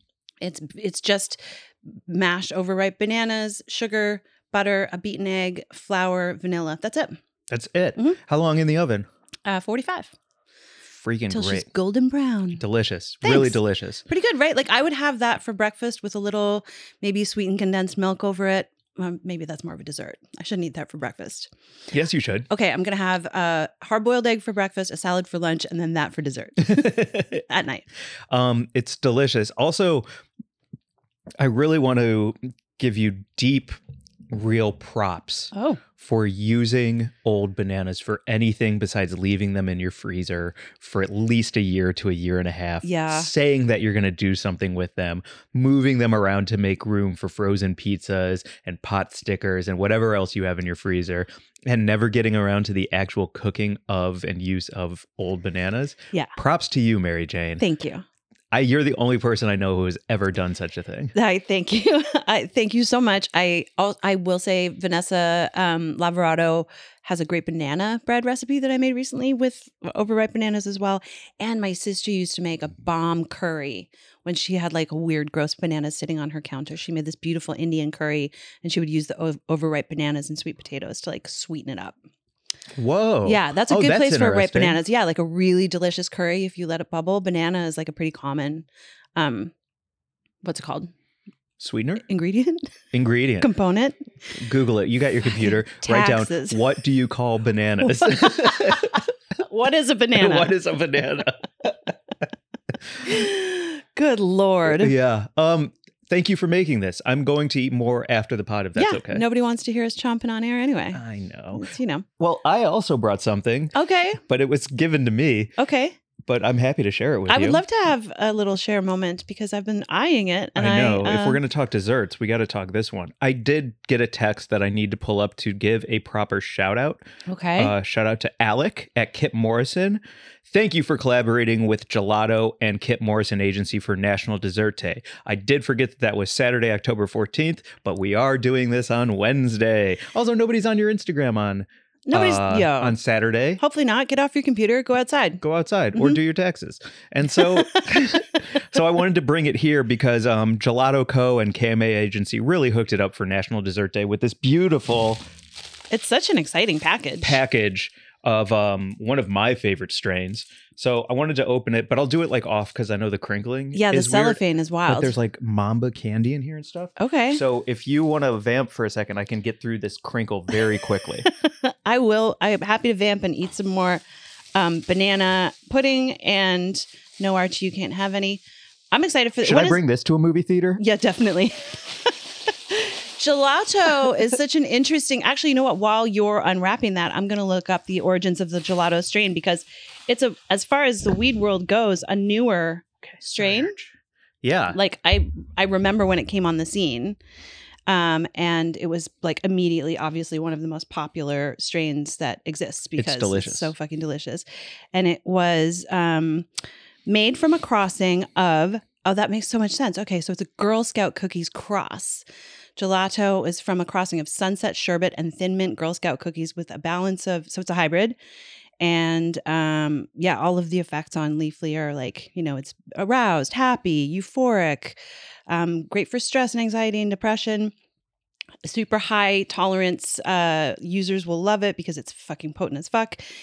it's it's just mashed overripe bananas, sugar, butter, a beaten egg, flour, vanilla. That's it. That's it. Mhm. How long in the oven? Uh, 45 Freaking till she's great. golden brown. Delicious. Thanks. Really delicious. Pretty good, right? Like I would have that for breakfast with a little maybe sweetened condensed milk over it. Um, maybe that's more of a dessert. I shouldn't eat that for breakfast. Yes, you should. Okay, I'm gonna have a hard-boiled egg for breakfast, a salad for lunch, and then that for dessert at night. um, it's delicious. Also, I really want to give you deep, real props Oh, for using old bananas for anything besides leaving them in your freezer for at least a year to a year and a half. Yeah. Saying that you're going to do something with them, moving them around to make room for frozen pizzas and pot stickers and whatever else you have in your freezer, and never getting around to the actual cooking of and use of old bananas. Yeah. Props to you, Mary Jane. thank you. I, you're the only person I know who has ever done such a thing. I thank you. I thank you so much. I al- I will say Vanessa um, Lavarado has a great banana bread recipe that I made recently with overripe bananas as well. And my sister used to make a bomb curry when she had like a weird gross banana sitting on her counter. She made this beautiful Indian curry, and she would use the o- overripe bananas and sweet potatoes to like sweeten it up. Whoa. Yeah, that's a Oh, good that's place for ripe interesting. bananas. Yeah, like a really delicious curry if you let it bubble. Banana is like a pretty common, um, what's it called? Sweetener? Ingredient Ingredient. component. Google it. You got your computer. Write down Taxes. what do you call bananas? What is a banana? what is a banana? Good lord. yeah. Um, thank you for making this. I'm going to eat more after the pot if that's yeah, okay. Oh. nobody wants to hear us chomping on air anyway. I know. It's, you know. Well, I also brought something, Okay. but it was given to me, Okay. but I'm happy to share it with I you. would love to have a little share moment because I've been eyeing it. And I, I know. if uh, we're going to talk desserts, we got to talk this one. I did get a text that I need to pull up to give a proper shout out. Okay. Uh, shout out to Alec at Kip Morrison. Thank you for collaborating with Gelato and Kip Morrison Agency for National Dessert Day. I did forget that that was Saturday, October 14th, but we are doing this on Wednesday. Also, nobody's on your Instagram on Nobody's uh, yo. on Saturday. hopefully not. Get off your computer. Go outside. Go outside Mm-hmm. or do your taxes. And so so I wanted to bring it here because um, Gelato Co. and KMA Agency really hooked it up for National Dessert Day with this beautiful It's such an exciting package. package of um one of my favorite strains. So I wanted to open it, but I'll do it like off because I know the crinkling. yeah, the is weird, cellophane is but wild. there's like mamba candy in here and stuff. okay. So if you want to vamp for a second, I can get through this crinkle very quickly. I will. I am happy to vamp and eat some more um, banana pudding. And no, Archie, you can't have any. I'm excited for Should when I is- bring this to a movie theater? Yeah, definitely. gelato is such an interesting. Actually, you know what? While you're unwrapping that, I'm going to look up the origins of the gelato strain because it's a, as far as the weed world goes, a newer strain. Yeah. Like I, I remember when it came on the scene, um, and it was like immediately, obviously, one of the most popular strains that exists because delicious. so fucking delicious, and it was um, made from a crossing of oh, that makes so much sense. Okay, so it's a Girl Scout cookies cross. Gelato is from a crossing of sunset sherbet and thin mint Girl Scout cookies with a balance of so it's a hybrid. And um, yeah, all of the effects on Leafly are like, you know, it's aroused, happy, euphoric, um, great for stress and anxiety and depression. Super high tolerance. Uh, users will love it because it's fucking potent as fuck.